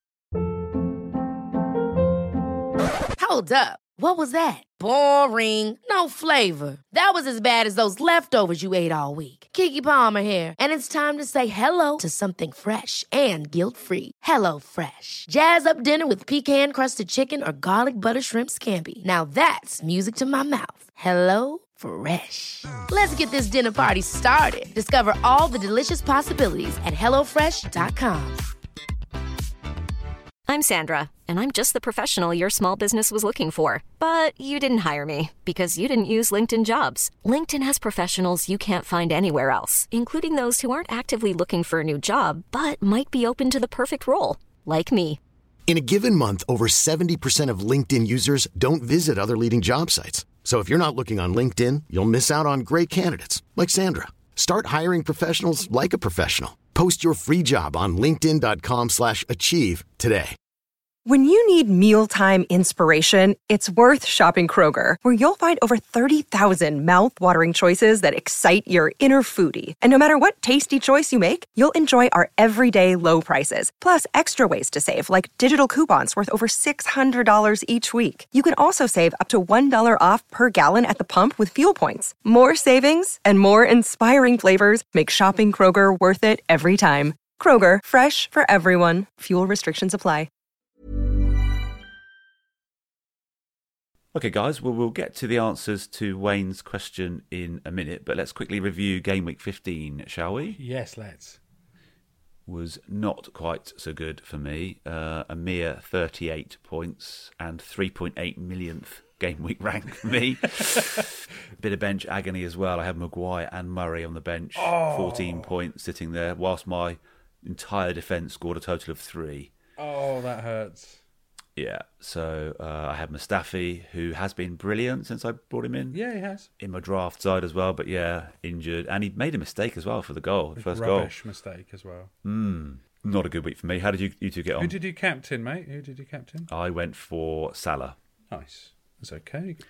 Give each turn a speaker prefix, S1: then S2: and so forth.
S1: Hold up. What was that? Boring. No flavor. That was as bad as those leftovers you ate all week. Kiki Palmer here, and it's time to say hello to something fresh and guilt-free. Hello Fresh. Jazz up dinner with pecan-crusted chicken or garlic butter shrimp scampi. Now that's music to my mouth. Hello Fresh. Let's get this dinner party started. Discover all the delicious possibilities at hellofresh.com.
S2: I'm Sandra, and I'm just the professional your small business was looking for. But you didn't hire me because you didn't use LinkedIn jobs. LinkedIn has professionals you can't find anywhere else, including those who aren't actively looking for a new job but might be open to the perfect role, like me.
S3: In a given month, over 70% of LinkedIn users don't visit other leading job sites. So if you're not looking on LinkedIn, you'll miss out on great candidates like Sandra. Start hiring professionals like a professional. Post your free job on linkedin.com/achieve slash achieve today.
S4: When you need mealtime inspiration, it's worth shopping Kroger, where you'll find over 30,000 mouthwatering choices that excite your inner foodie. And no matter what tasty choice you make, you'll enjoy our everyday low prices, plus extra ways to save, like digital coupons worth over $600 each week. You can also save up to $1 off per gallon at the pump with fuel points. More savings and more inspiring flavors make shopping Kroger worth it every time. Kroger, fresh for everyone. Fuel restrictions apply.
S5: Okay, guys, well, we'll get to the answers to Wayne's question in a minute, but let's quickly review game week 15, shall we?
S6: Yes, let's.
S5: Was not quite so good for me. Uh, a mere 38 points and 3.8 millionth game week rank for me. Bit of bench
S6: Oh.
S5: agony as well. I had Maguire and Murray on the bench, 14 points sitting there, whilst my entire defence scored a total of three.
S6: Oh, that hurts.
S5: Yeah, so uh, I had Mustafi, who has been brilliant since I brought him in
S6: Yeah, he has.
S5: in my draft side as well. But yeah, injured, and he made a mistake as well for the goal, the first
S6: Rubbish mistake as well.
S5: goal. Mm, not a good week for me. How did you you two get
S6: Who
S5: on?
S6: did you captain, mate? Who did you captain?
S5: I went for Salah.
S6: Nice. That's okay.